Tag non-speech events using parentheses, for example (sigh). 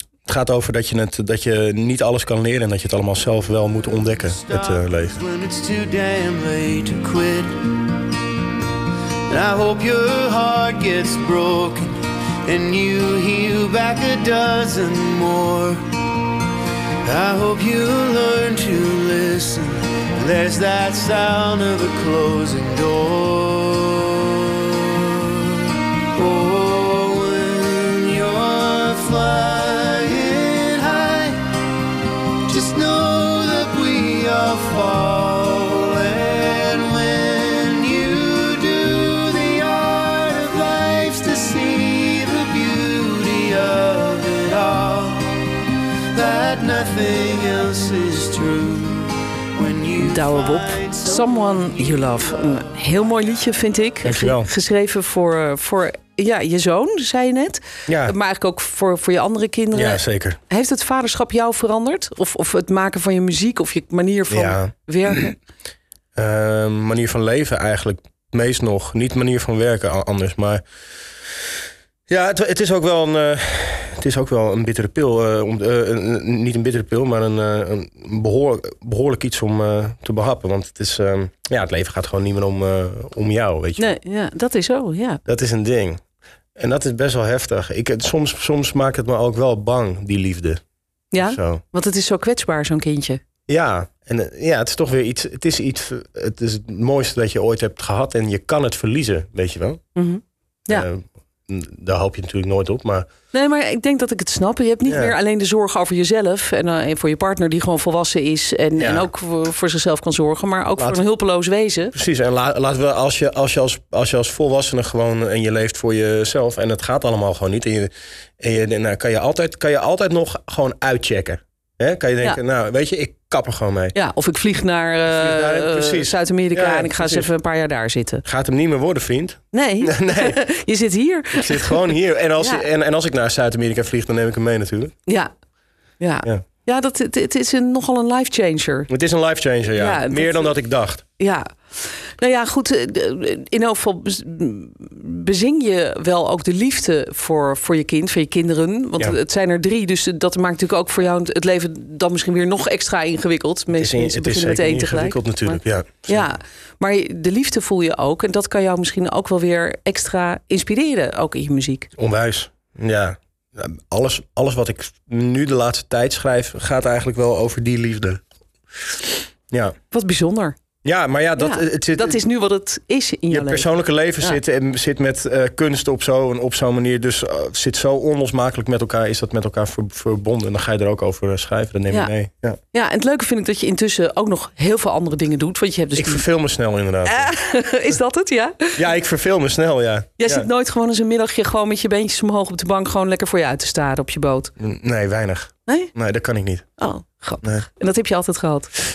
het gaat over dat je, het, dat je niet alles kan leren... en dat je het allemaal zelf wel moet ontdekken, het eh, leven. When it's too damn late to quit. And I hope your heart gets broken and you heal back a dozen more. I hope you learn to listen. There's that sound of a closing door. Oh, when you're flying high. Just know that we are falling when you do the art of life to see the beauty of it all. That nothing else is true when you Douwe Bob, find Someone You Love. Een heel mooi liedje, vind ik. Dankjewel. Ge- Geschreven voor, eh, voor ja, je zoon, zei je net. Ja, Maar eigenlijk ook voor, voor je andere kinderen. ja zeker. Heeft het vaderschap jou veranderd? Of, of het maken van je muziek of je manier van Ja. werken? Eh, manier van leven eigenlijk meest nog. Niet manier van werken a- anders, maar... Ja, het, het is ook wel een... eh, het is ook wel een bittere pil. eh, om, eh, een- een- niet een bittere pil, maar een, eh, een behoorlijk, behoorlijk iets om eh, te behappen. Want het, is, eh, ja, het leven gaat gewoon niet meer om, eh, om jou, weet je. Nee, ja, dat is zo, ja. Dat is een ding. En dat is best wel heftig. Ik, het- soms, soms maakt het me ook wel bang, die liefde. Ja, Zo. want het is zo kwetsbaar, zo'n kindje. Ja, en eh, ja, het is toch weer iets. Het is iets. Het is het mooiste dat je ooit hebt gehad. En je kan het verliezen, weet je wel. Mhm. Ja. Eh, n- daar hoop je natuurlijk nooit op. Maar Nee, maar ik denk dat ik het snap. Je hebt niet Ja. meer alleen de zorg over jezelf en, eh, en voor je partner die gewoon volwassen is en, Ja. en ook voor, voor zichzelf kan zorgen, maar ook Laat- voor een hulpeloos wezen. precies. En la- laten we, als je als, je als, als je als volwassene gewoon. en je leeft voor jezelf. en het gaat allemaal gewoon niet. en, je, en, je, en dan kan, je altijd, kan je altijd nog gewoon uitchecken. Hè? Kan je denken, nou weet je, ik kap er gewoon mee. Ja, of ik vlieg naar, eh, vlieg naar- eh, precies. Zuid-Amerika Ja, en ik ga eens precies. even een paar jaar daar zitten. Gaat hem niet meer worden, vriend. Nee, Nee. (laughs) je zit hier. Ik zit gewoon hier. En als, Ja. en, en als ik naar Zuid-Amerika vlieg, dan neem ik hem mee natuurlijk. Ja, ja. ja. Ja. dat, het, het is een, nogal een life changer. Het is een life changer, ja. Ja, Meer dat- dan dat ik dacht. Ja. Nou ja, goed. eh, de- In elk geval bez- bezing je wel ook de liefde voor, voor je kind, voor je kinderen. Want Ja. het zijn er drie, dus dat maakt natuurlijk ook voor jou het leven dan misschien weer nog extra ingewikkeld. Mensen, in- mensen beginnen met zeker één tegelijk. ingewikkeld natuurlijk, ja. Maar, ja, maar de liefde voel je ook. En dat kan jou misschien ook wel weer extra inspireren, ook in je muziek. Onwijs. Ja. Nou, Alles, alles wat ik nu de laatste tijd schrijf, gaat eigenlijk wel over die liefde. Ja, Wat bijzonder. ja maar ja, dat, Ja, het zit, dat is nu wat het is in je jouw leven. persoonlijke leven Ja. zit, en zit met eh, kunst op zo'n op zo'n manier. Dus eh, zit zo onlosmakelijk met elkaar, is dat met elkaar ver- verbonden. En dan ga je er ook over eh, schrijven, dat neem je Ja. mee. Ja. Ja, en het leuke vind ik dat je intussen ook nog heel veel andere dingen doet. Want je hebt dus... Ik verveel me snel inderdaad. (laughs) Is dat het, ja? Ja, ik verveel me snel, ja. Jij Ja. zit nooit gewoon eens een middagje gewoon met je beentjes omhoog op de bank... gewoon lekker voor je uit te staren op je boot. Nee, weinig. Nee? Nee, dat kan ik niet. Oh, grappig. Nee. En dat heb je altijd gehad.